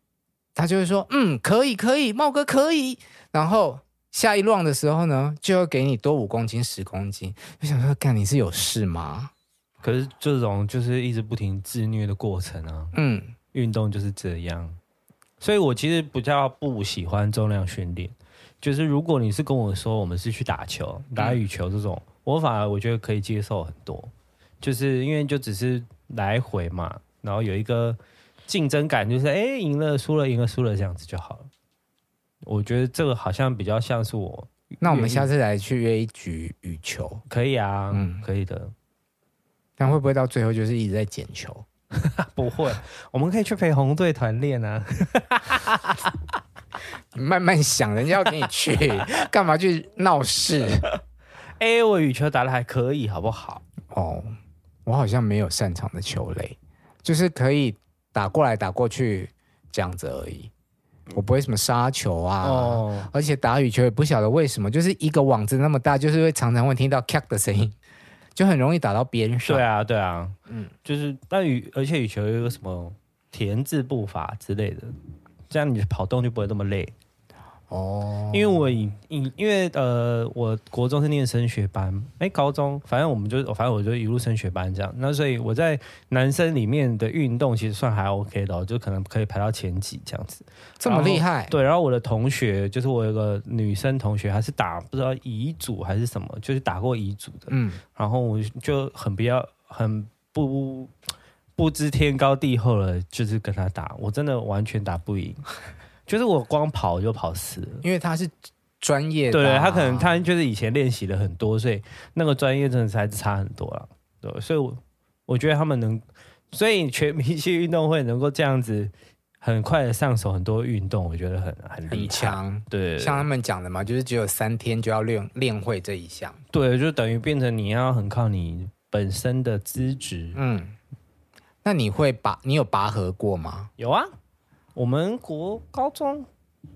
他就会说：“嗯，可以，可以，茂哥可以。”然后下一 round 的时候呢，就要给你多五公斤、十公斤，就想说：“干，你是有事吗可是这种就是一直不停自虐的过程啊，？”嗯，运动就是这样。所以我其实比较不喜欢重量训练，就是如果你是跟我说我们是去打球、打羽球这种，我反而我觉得可以接受很多，就是因为就只是来回嘛，然后有一个竞争感，就是哎赢了输了赢了输了这样子就好了。我觉得这个好像比较像是我那我们下次来去约一局羽球，可以啊，嗯可以的，但会不会到最后就是一直在捡球？啊不会，我们可以去陪红队团练啊。慢慢想，人家要给你 去，干嘛去闹事？哎，我羽球打的还可以，好不好？哦，我好像没有擅长的球类，就是可以打过来打过去这样子而已。我不会什么杀球啊，哦，而且打羽球也不晓得为什么，就是一个网子那么大，就是会常常会听到咔的声音，就很容易打到边上。对啊，对啊，嗯嗯，就是但羽而且羽球有个什么田字步法之类的，这样你跑动就不会那么累。哦，因为我以因因为呃，我国中是念升学班，哎，高中反正我们就反正我就一路升学班这样。那所以我在男生里面的运动其实算还 OK 的哦、就可能可以排到前几这样子。这么厉害，对，然后我的同学就是我有个女生同学，还是打不知道乙组还是什么，就是打过乙组的。嗯，然后我就很不要很不不知天高地厚了，就是跟他打，我真的完全打不 赢，就是我光跑就跑死了。因为他是专业的啊、对，他可能他就是以前练习了很多，所以那个专业真的是还是差很多了。对，所以我我觉得他们能，所以全明星运动会能够这样子很快的上手很多运动，我觉得很很厉很害。强，对，像他们讲的嘛，就是只有三天就要练练会这一项。对，就等于变成你要很靠你本身的资质。嗯，那你会拔？你有拔河过吗？有啊，我们国高中